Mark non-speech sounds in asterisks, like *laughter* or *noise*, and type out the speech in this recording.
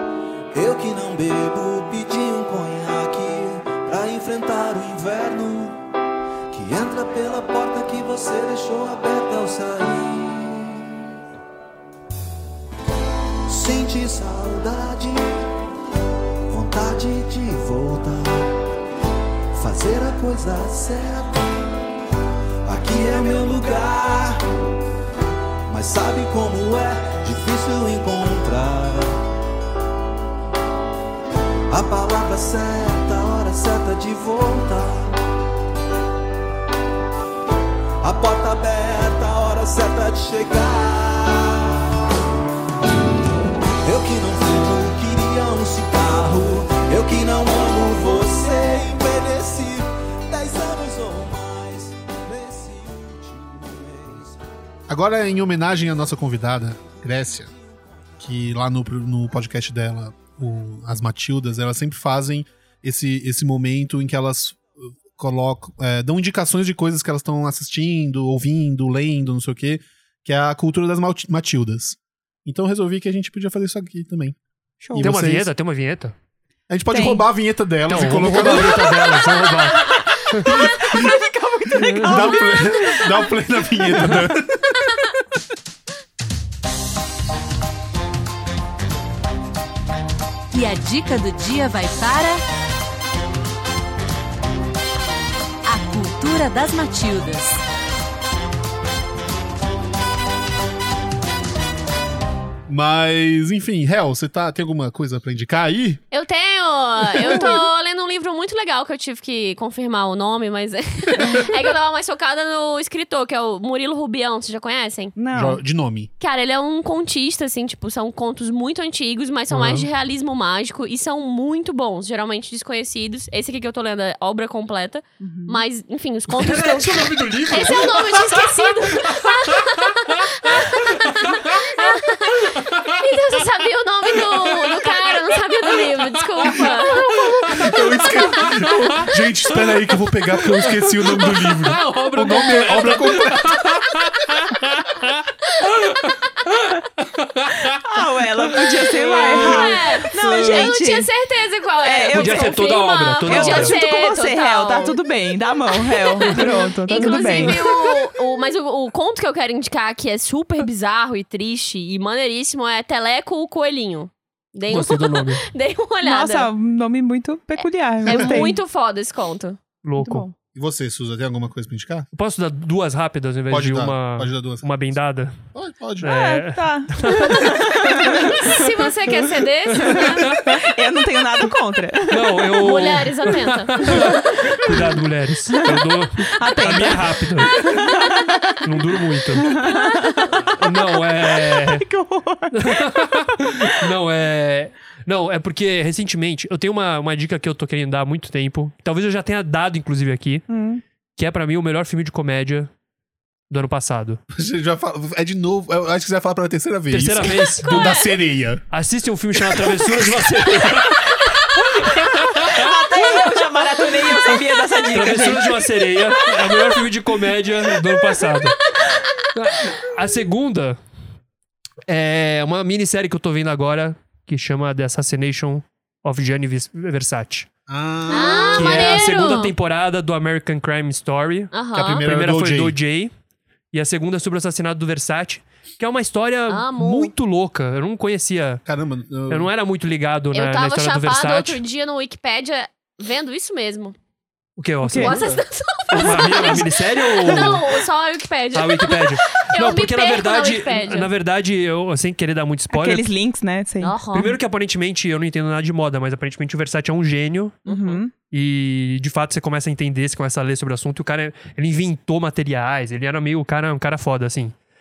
Eu que não bebo, pedi um conhaque pra enfrentar o inverno que entra pela porta que você deixou aberta ao sair. Senti saudade vontade de voltar, fazer a coisa certa. Aqui é meu lugar, mas sabe como é difícil encontrar a palavra certa, a hora certa de voltar. A porta aberta, a hora certa de chegar. Eu que não fumo, queria um cigarro. Eu que não amo você, envelheci dez anos ou mais nesse último mês. Agora, em homenagem à nossa convidada, Grécia, que lá no, no podcast dela, o- as Matildas, elas sempre fazem esse, esse momento em que elas uh, colocam, é, dão indicações de coisas que elas estão assistindo, ouvindo, lendo, não sei o quê, que é a cultura das Malt- Matildas. Então eu resolvi que a gente podia fazer isso aqui também. Show. E Tem uma vocês? vinheta? Tem uma vinheta? A gente pode Tem. roubar a vinheta dela Então, e vamos colocar roubar a vinheta *laughs* dela, vamos roubar. Dá o play, dá o play na vinheta. né? Dan. E a dica do dia vai para. A cultura das Matildas. Mas, enfim, Hel, você tá, tem alguma coisa pra indicar aí? Eu tenho! Eu tô lendo um livro muito legal que eu tive que confirmar o nome, mas é que eu tava mais focada no escritor, que é o Murilo Rubião, vocês já conhecem? Não. Jo- De nome. Cara, ele é um contista, assim, tipo, são contos muito antigos, mas são Uhum. mais de realismo mágico e são muito bons, geralmente desconhecidos. Esse aqui que eu tô lendo é obra completa, mas, enfim, os contos que eu... o nome do livro? Esse é o nome, eu tinha esquecido. Então você sabia o nome do, do cara, não sabia do livro, desculpa. Eu esqueci. Eu- Gente, espera aí que eu vou pegar porque eu esqueci o nome do livro. *laughs* A obra O nome é obra completa. Ah, ué, *laughs* ela podia ser lá. errar. É, Não, Eu não gente. tinha certeza qual É, era. eu Podia ser toda a Confirma, obra, toda a Eu podia obra. tô junto ser, com você, total. Hel. Tá tudo bem. Dá a *laughs* mão, Hel. Pronto, tá tudo bem. Inclusive, o, o- mas o, o conto que eu quero indicar, que é super bizarro e triste e maneiríssimo, é Teleco o Coelhinho. Dei, um, Gostei do nome. *laughs* dei uma olhada. Nossa, um nome muito peculiar. é gostei. muito foda esse conto. Muito Louco. bom. E você, Suza, tem alguma coisa pra indicar? Eu Posso dar duas rápidas ao invés Pode de dar. uma, Pode dar duas. uma *laughs* bendada? Pode, pode. É. Ah, tá. Se você quer ser desses, né? Eu não tenho nada contra. Não, eu. Mulheres, atenta. *laughs* Cuidado, mulheres. Eu *laughs* dou. A minha é rápida. Não duro muito. Não, é. Que horror. *laughs* Não, é. Não, é porque recentemente eu tenho uma, uma dica que eu tô querendo dar há muito tempo. Talvez eu já tenha dado, inclusive, aqui. Hum. Que é pra mim o melhor filme de comédia do ano passado. *laughs* Você já fala- É de novo. Eu acho que você vai falar pela terceira vez. Terceira *laughs* vez. Do, da sereia. Assiste um filme chamado Travessuras de uma Sereia. Até *laughs* eu já maratonei e eu sabia dessa dica. Travessuras de uma Sereia é o melhor filme de comédia do ano passado. A segunda é uma minissérie que eu tô vendo agora que chama The Assassination of Gianni Vers- Versace. Ah. Ah, que maneiro. é a segunda temporada do American Crime Story. Aham. Que a A primeira- primeira do foi O.J.. do Jay. E a segunda é sobre o assassinato do Versace, que é uma história Amo. muito louca. Eu não conhecia. Caramba. Eu não é era muito ligado Eu na, na tava história do chapada Versace. outro dia no Wikipedia vendo isso mesmo. O que? O quê? O assassinato? assassinato- *laughs* Uma, mi- uma minissérie ou Não, só a Wikipedia. a Wikipédia? Eu Tá, não, me porque na perco na verdade, Wikipédia. na verdade, eu sem querer dar muito spoiler. Aqueles links, né? Sim. Aham. Primeiro que aparentemente eu não entendo nada de moda, mas aparentemente o Versace é um gênio Uhum. E de fato você começa a entender, você começa a ler sobre o assunto. E o cara, ele inventou materiais, ele era meio o cara, um cara foda, assim.